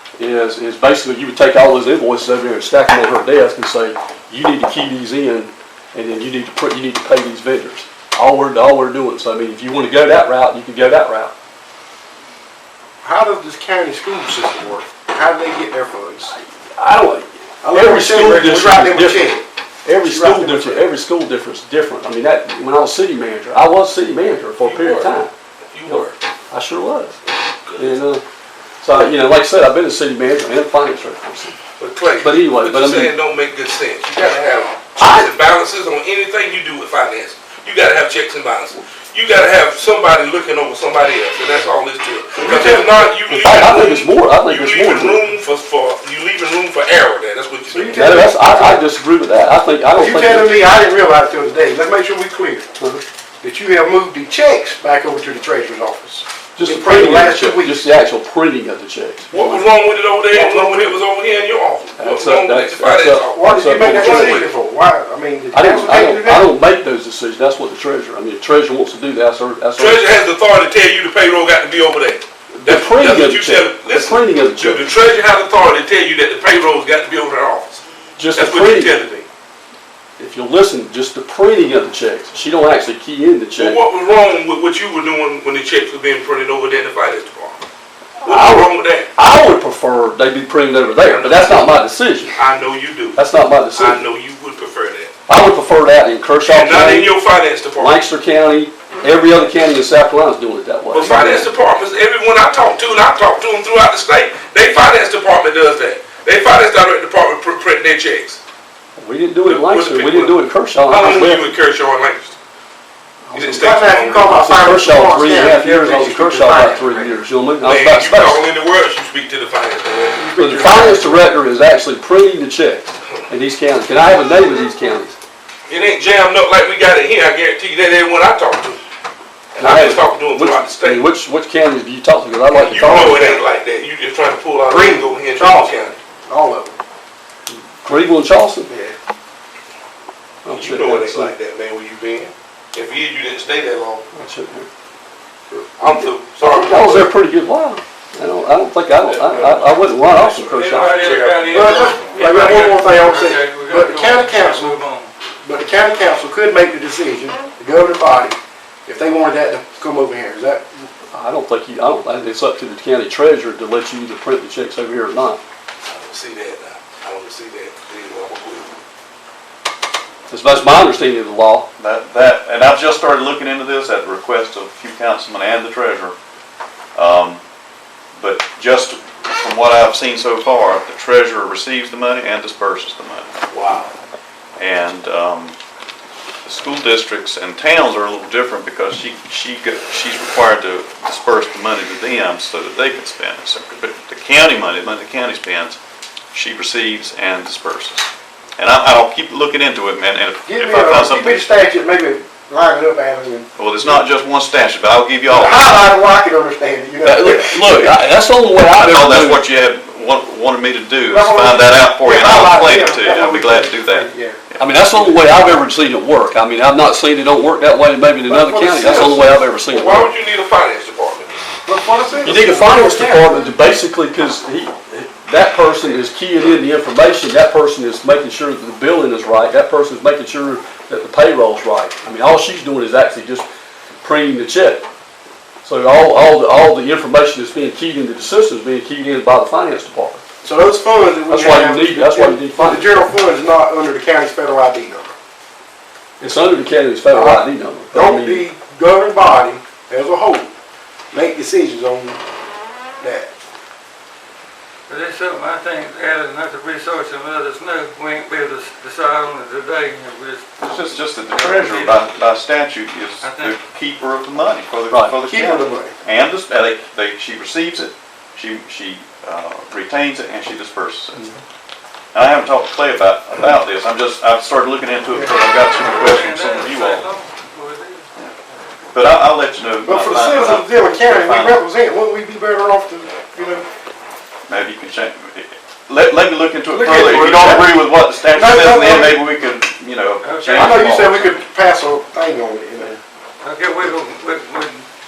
is, is basically you would take all those invoices over there and stack them on her desk and say, you need to key these in, and then you need to put, you need to pay these vendors. All we're, all we're doing, so I mean, if you wanna go that route, you can go that route. How does this county school system work? How do they get their funds? I don't, I look at every the check school record, we write district is them a different. check. Every She write school them a different, check. every school different's different. I mean, that, when I was city manager, I was city manager for a You period of were. time. You were. I sure was. And, uh, so, you know, like I said, I've been a city manager and a finance director. But Clay, But anyway, what but I you're mean- saying don't make good sense. You gotta have checks and balances on anything you do with finance. You gotta have checks and balances. You gotta have somebody looking over somebody else, and that's all this to it. Because if not, you leaving. I- I think it's more- I think you it's leaving more. room for, for, you leaving room for error there, that's what So you you do. tell- Now, that's, I, I disagree with that. I think, I don't You telling think. me, I didn't realize till today, let's make sure we clear, Uh-huh. that you have moved the checks back over to the treasurer's office. Just the In printing of the last two check, weeks. just the actual printing of the checks. What was wrong with it over there, and what when it was over here in your office? What was That's up- wrong with that's- the finance that's up- office? Why did you make that What's wrong decision with it? for? Why, I mean, did I don't, council I can't don't, do I that? don't make those decisions. That's what the treasurer, I mean, the treasurer wants to do that, that's her, that's her. Treasurer has the authority to tell you the payroll got to be over there. The That's that's printing what of the you tell, check, the listen. printing of the Do the check, treasurer have authority to tell you that the payroll's got to be over their office? just the That's what you're printing. telling me. If you listen, just the printing of the checks. She don't actually key in the Well, check. what was wrong with what you were doing when the checks were being printed over there in the finance department? What I was would- wrong with that? I would prefer they be printed over there, but that's not my decision. I know you do. That's not my I decision. know you would prefer that. I would prefer that in Kershaw And not in County, your finance department. Lancaster County, every other county in South Carolina's doing it that way. But finance departments, everyone I talk to, and I talk to them throughout the state, they finance department does that. They finance direct department pr- print their checks. We didn't do it in Where's the Lancaster, we people didn't do it in Kershaw. How long I was were there- you in Kershaw and Lancaster? You didn't stay Right now, if too you call long. my I was in finance Kershaw department, three and a half years, I was in Kershaw about three Right. years, you know what I mean? I was Man, about you call space. in the world, you speak to the finance director. So the finance director is actually printing the checks in these counties. Can I have a name of these counties? It ain't jammed up like we got it here, I guarantee you, that ain't what I talk to. And I've been talking to them Which- throughout the I mean, state. Which, which counties do you talk to, 'Cause I'd like to You talk to know it ain't like that, you just trying to pull out Green, Ringo here in Charles. Charles County. All of them, Greenville and Charleston? yeah. I'll check You know that it ain't soon. like that, man, where you been. If you, you didn't stay that long, I'll check that. I'm so sorry. I was there a pretty good while. I don't, I don't think, I don't, I, I- I wouldn't run off from Kershaw. Anybody else got any- Well, let's- wait, wait, one more thing I want to say, Okay, we but gotta the go. county council, Move on. but the county council could make the decision, the governing body, if they wanted that to come over here, is that, I don't think you, I don't, I think it's up to the county treasurer to let you either print the checks over here or not. I don't see that now, I don't see that, anyway, I'm gonna That's, that's my understanding of the law. That, that, and I've just started looking into this at the request of a few councilmen and the treasurer. Um, but just from what I've seen so far, the treasurer receives the money and disperses the money. quit. Wow. And, um, the school districts and towns are a little different because she, she, go- she's required to disperse the money to them so that they can spend it. So, But the county money, the money the county spends, she receives and disperses. And I, I'll keep looking into it, man, and if give me, if I a- find give me something. the statute, maybe line it up, Alan, and Well, it's not just one statute, but I'll give you all. highlight it where I can understand it, you Uh, That- know? Uh, Look, look, I- that's the only way I I've ever know that's done it. what you had, wa- wanted me to do, is That's what we- find that out for you, and I'll highlight it, explain it to you, yeah, I'll be glad to do that. Yeah. I mean, that's the only way I've ever seen it work. I mean, I've not seen it don't work that way maybe in another But for the county. That's the only way I've ever seen it Why work. would you need a finance department? But for the citizens. You need a finance department to basically, because he, that person is keying in the information, that person is making sure that the billing is right, that person is making sure that the payroll's right. I mean, all she's doing is actually just printing the check. So all, all, the all the information that's being keyed into the system is being keyed in by the finance department. So those funds that we have. That's why you need- that's why you need The funds. general fund is not under the county's federal ID number. It's under the county's federal ID number. but I Don't mean- the governing body as a whole make decisions on that. But that's something I think added enough to research and let us know. We ain't be able to decide on it today. If we just- It's just, just that the treasurer by, by statute is I the think- keeper of the money for the, Right. for the Keeper of the county. money. And this, they, they, she receives it, she, she, uh, retains it, and she disperses it. Mm-hmm. And I haven't talked to Clay about, about this, I'm just, I've started looking into it, because I've got some questions from some of you all. But I, I'll let you know. But for the my- my- citizens of Dillon County, my- we represent, wouldn't we be better off to, you know? Maybe you can check, let, let me look into it Look further, into it. if you don't agree with what the statute No, no, says, then no. maybe we could, you know. Okay. change I know the you law. said we could pass a thing on it, you know? Okay, we're, we're,